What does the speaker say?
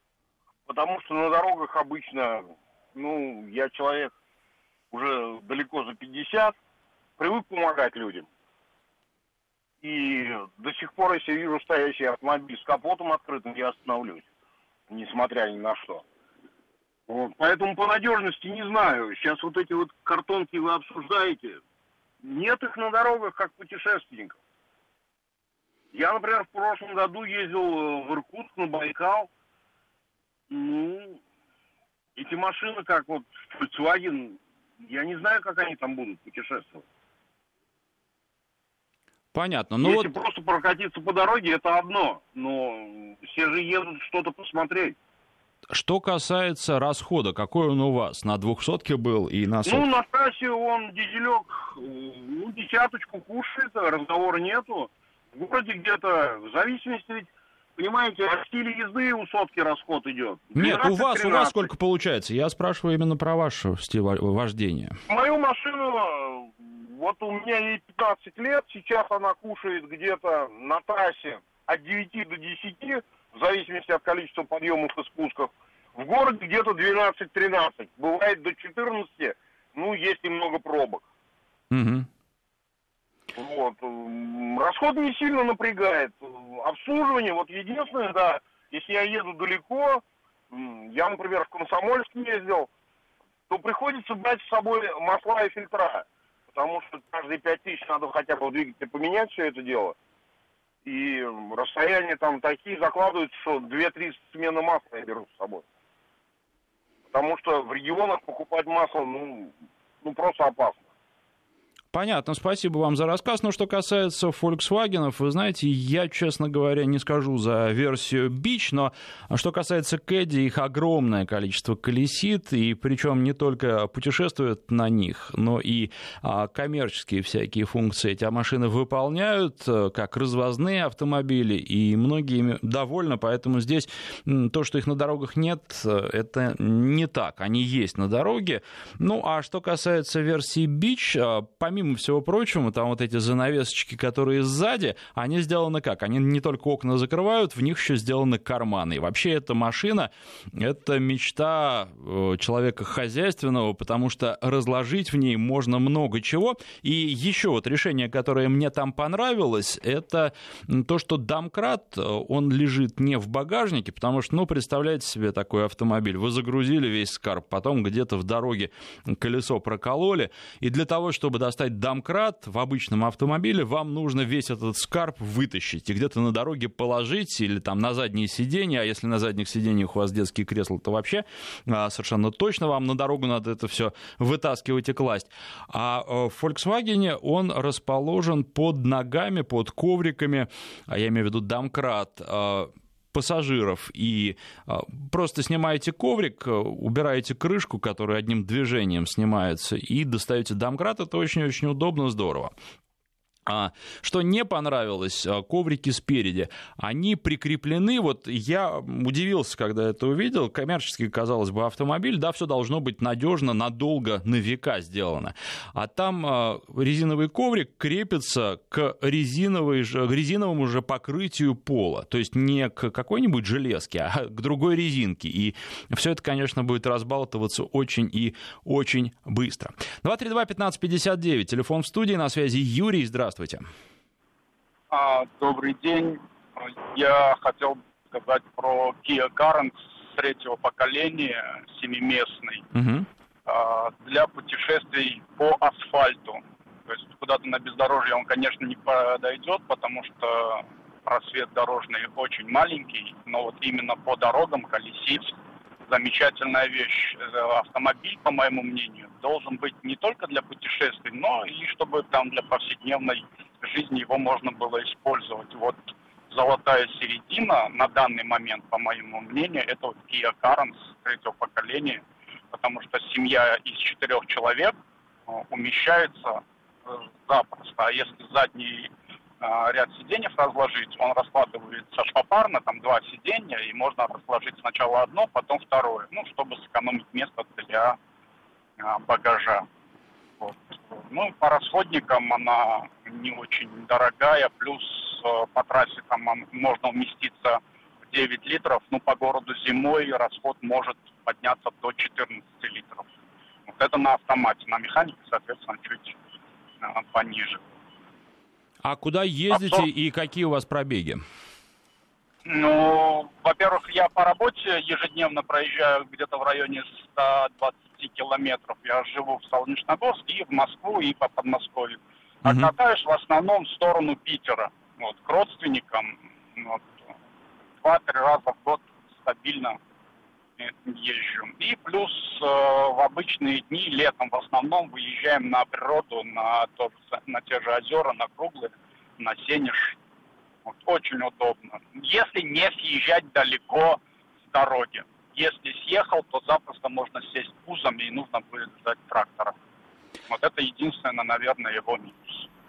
потому что на дорогах обычно, ну, я человек уже далеко за 50, привык помогать людям. И до сих пор, если вижу стоящий автомобиль с капотом открытым, я остановлюсь, несмотря ни на что. Вот. Поэтому по надежности не знаю. Сейчас вот эти вот картонки вы обсуждаете. Нет их на дорогах, как путешественников. Я, например, в прошлом году ездил в Иркутск на Байкал. Ну, эти машины, как вот Volkswagen, я не знаю, как они там будут путешествовать. Понятно. Ну Если вот... просто прокатиться по дороге, это одно. Но все же едут что-то посмотреть. Что касается расхода, какой он у вас? На двухсотке был и на сотке? Ну, на трассе он дизелек, э, ну, десяточку кушает, разговора нету в городе где-то, в зависимости ведь, понимаете, от стиля езды у сотки расход идет. Нет, у вас, у вас сколько получается? Я спрашиваю именно про ваш стиль вождения. Мою машину, вот у меня ей 15 лет, сейчас она кушает где-то на трассе от 9 до 10, в зависимости от количества подъемов и спусков. В городе где-то 12-13, бывает до 14, ну, есть немного пробок. Угу. Вот. Расход не сильно напрягает. Обслуживание, вот единственное, да, если я еду далеко, я, например, в Комсомольск ездил, то приходится брать с собой масла и фильтра. Потому что каждые пять тысяч надо хотя бы в двигателе поменять все это дело. И расстояния там такие закладываются, что 2-3 смены масла я беру с собой. Потому что в регионах покупать масло, ну, ну просто опасно. Понятно, спасибо вам за рассказ. Но что касается Volkswagen, вы знаете, я, честно говоря, не скажу за версию Beach, но что касается Кэдди, их огромное количество колесит, и причем не только путешествуют на них, но и а, коммерческие всякие функции эти машины выполняют, э, как развозные автомобили, и многие ими довольны, поэтому здесь то, что их на дорогах нет, э, это не так, они есть на дороге. Ну, а что касается версии Beach, а, помимо помимо всего прочего, там вот эти занавесочки, которые сзади, они сделаны как? Они не только окна закрывают, в них еще сделаны карманы. И вообще эта машина, это мечта э, человека хозяйственного, потому что разложить в ней можно много чего. И еще вот решение, которое мне там понравилось, это то, что домкрат, э, он лежит не в багажнике, потому что, ну, представляете себе такой автомобиль, вы загрузили весь скарб, потом где-то в дороге колесо прокололи, и для того, чтобы достать домкрат в обычном автомобиле, вам нужно весь этот скарб вытащить и где-то на дороге положить или там на задние сиденья, а если на задних сиденьях у вас детские кресла, то вообще а, совершенно точно вам на дорогу надо это все вытаскивать и класть. А э, в Volkswagen он расположен под ногами, под ковриками, а я имею в виду домкрат, а, пассажиров и а, просто снимаете коврик, а, убираете крышку, которая одним движением снимается, и достаете домкрат. Это очень-очень удобно, здорово. А, что не понравилось, а, коврики спереди, они прикреплены, вот я удивился, когда это увидел, коммерчески, казалось бы, автомобиль, да, все должно быть надежно, надолго, на века сделано. А там а, резиновый коврик крепится к, резиновой, к резиновому же покрытию пола, то есть не к какой-нибудь железке, а к другой резинке. И все это, конечно, будет разбалтываться очень и очень быстро. 232-1559, телефон в студии, на связи Юрий, здравствуйте. Здравствуйте. А, добрый день. Я хотел сказать про Kia Carens третьего поколения, семиместный, угу. а, для путешествий по асфальту. То есть куда-то на бездорожье он, конечно, не подойдет, потому что просвет дорожный очень маленький, но вот именно по дорогам колесить замечательная вещь. Э, автомобиль, по моему мнению, должен быть не только для путешествий, но и чтобы там для повседневной жизни его можно было использовать. Вот золотая середина на данный момент, по моему мнению, это вот Kia Carens третьего поколения, потому что семья из четырех человек э, умещается э, запросто. А если задний ряд сидений разложить, он раскладывается попарно, там два сиденья, и можно разложить сначала одно, потом второе, ну, чтобы сэкономить место для а, багажа. Вот. Ну, по расходникам она не очень дорогая, плюс э, по трассе там можно уместиться в 9 литров, ну, по городу зимой расход может подняться до 14 литров. Вот это на автомате, на механике, соответственно, чуть э, пониже. А куда ездите Обзор... и какие у вас пробеги? Ну, во-первых, я по работе ежедневно проезжаю где-то в районе 120 километров. Я живу в Солнечногорске и в Москву, и по Подмосковью. А угу. катаюсь в основном в сторону Питера. Вот, к родственникам. Вот, два-три раза в год стабильно езжу. И плюс э, в обычные дни, летом в основном, выезжаем на природу, на, тот, на те же озера, на круглые, на Сенеж. Вот, очень удобно. Если не съезжать далеко с дороги. Если съехал, то запросто можно сесть пузом и нужно будет ждать трактора. Вот это единственное, наверное, его минус.